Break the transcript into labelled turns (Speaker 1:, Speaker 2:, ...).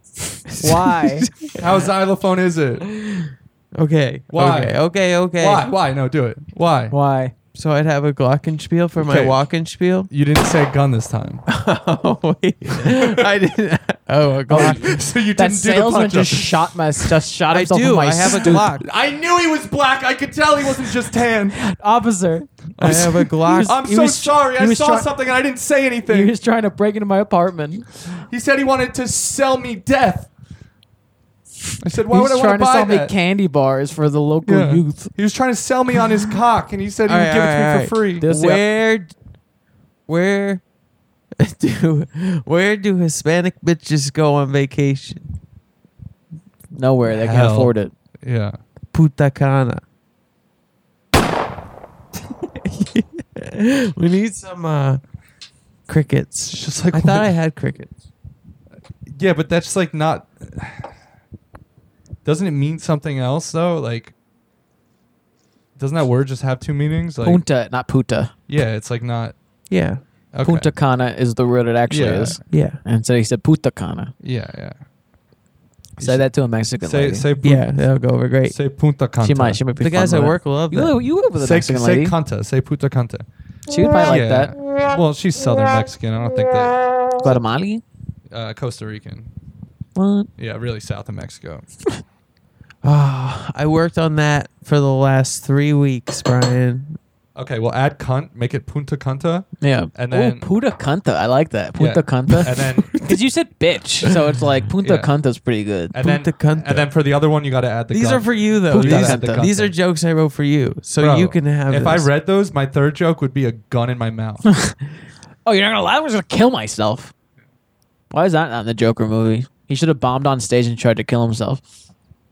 Speaker 1: Why?
Speaker 2: How xylophone is it?
Speaker 3: Okay.
Speaker 2: Why?
Speaker 3: Okay, okay, okay.
Speaker 2: Why? Why? No, do it. Why?
Speaker 1: Why?
Speaker 3: So I'd have a glockenspiel for my
Speaker 2: Okay.
Speaker 3: glockenspiel.
Speaker 2: You didn't say gun this time.
Speaker 3: oh wait, I didn't. Oh, a glock.
Speaker 2: so you
Speaker 1: That
Speaker 2: didn't do the
Speaker 1: salesman
Speaker 2: punch
Speaker 1: just
Speaker 2: up.
Speaker 1: shot my just shot
Speaker 3: I
Speaker 1: himself in
Speaker 3: do.
Speaker 1: my
Speaker 3: I have a
Speaker 1: stupid-
Speaker 3: glock.
Speaker 2: I knew he was black. I could tell he wasn't just tan.
Speaker 1: officer.
Speaker 3: I have a glock.
Speaker 2: I'm
Speaker 1: He
Speaker 2: so
Speaker 1: was-
Speaker 2: sorry.
Speaker 1: he
Speaker 2: I
Speaker 1: was
Speaker 2: saw
Speaker 1: try-
Speaker 2: something and I didn't say
Speaker 1: He
Speaker 2: anything.
Speaker 1: was trying to break into my apartment.
Speaker 2: He said he wanted to sell me death. I said, why
Speaker 1: He
Speaker 2: would
Speaker 1: was
Speaker 2: I
Speaker 1: trying
Speaker 2: want
Speaker 1: to
Speaker 2: buy
Speaker 1: sell me
Speaker 2: that?
Speaker 1: candy bars for the local
Speaker 2: Yeah.
Speaker 1: youth.
Speaker 2: He was trying to sell me on his cock, and he said he
Speaker 3: All
Speaker 2: would
Speaker 3: right,
Speaker 2: give it
Speaker 3: all
Speaker 2: to me
Speaker 3: right,
Speaker 2: for
Speaker 3: all
Speaker 2: free.
Speaker 1: This-
Speaker 3: where, where do where do Hispanic bitches go on vacation?
Speaker 1: Nowhere they can't
Speaker 2: Hell.
Speaker 1: afford it.
Speaker 2: yeah.
Speaker 3: Puta Cana. we need some uh, crickets.
Speaker 2: It's just like
Speaker 3: I thought I had crickets.
Speaker 2: Yeah, but that's like not. Doesn't it mean something else though? Like, doesn't that word just have two meanings? Like,
Speaker 1: Punta, not puta.
Speaker 2: yeah, it's like not.
Speaker 3: Yeah,
Speaker 2: Okay.
Speaker 1: Punta Cana is the word it actually
Speaker 2: Yeah.
Speaker 1: is.
Speaker 3: yeah,
Speaker 1: And so he said Punta Cana.
Speaker 2: Yeah, yeah.
Speaker 1: Say that to a Mexican
Speaker 2: Say
Speaker 1: lady.
Speaker 2: say pun-
Speaker 3: yeah. That'll go over great.
Speaker 2: Say punta canta.
Speaker 1: she might. She might be.
Speaker 3: The
Speaker 1: fun
Speaker 3: guys at
Speaker 1: with it.
Speaker 3: work love
Speaker 1: You
Speaker 3: that.
Speaker 1: live, you live with a
Speaker 2: say,
Speaker 1: Mexican
Speaker 2: say
Speaker 1: lady.
Speaker 2: canta. Say puta canta.
Speaker 1: she would probably
Speaker 2: yeah.
Speaker 1: like that.
Speaker 2: Well, she's Southern Mexican. I don't think that.
Speaker 1: Guatemala.
Speaker 2: Uh, Costa Rican.
Speaker 1: What?
Speaker 2: Yeah, really south of Mexico.
Speaker 3: Ah, I worked on that for the last three weeks, Brian.
Speaker 2: Okay, well, add cunt, make it punta canta.
Speaker 1: Yeah.
Speaker 2: And
Speaker 1: Oh,
Speaker 2: then-
Speaker 1: Puta Canta. I like that.
Speaker 2: Yeah.
Speaker 1: Puta Canta.
Speaker 2: And then-
Speaker 1: because you said bitch, so it's like Punta
Speaker 2: Yeah.
Speaker 1: Canta's pretty good.
Speaker 2: And then,
Speaker 3: Punta canta.
Speaker 2: and then for the other one, you got to add the.
Speaker 3: These
Speaker 2: gun.
Speaker 3: are for you though.
Speaker 1: Puta
Speaker 3: These,
Speaker 1: canta.
Speaker 3: these are jokes I wrote for you, so
Speaker 2: Bro,
Speaker 3: you can have.
Speaker 2: If
Speaker 3: this.
Speaker 2: I read those, my third joke would be a gun in my mouth.
Speaker 1: Oh, you're not gonna lie? I was gonna kill myself. Why is that not in the Joker movie? He should have bombed on stage and tried to kill himself.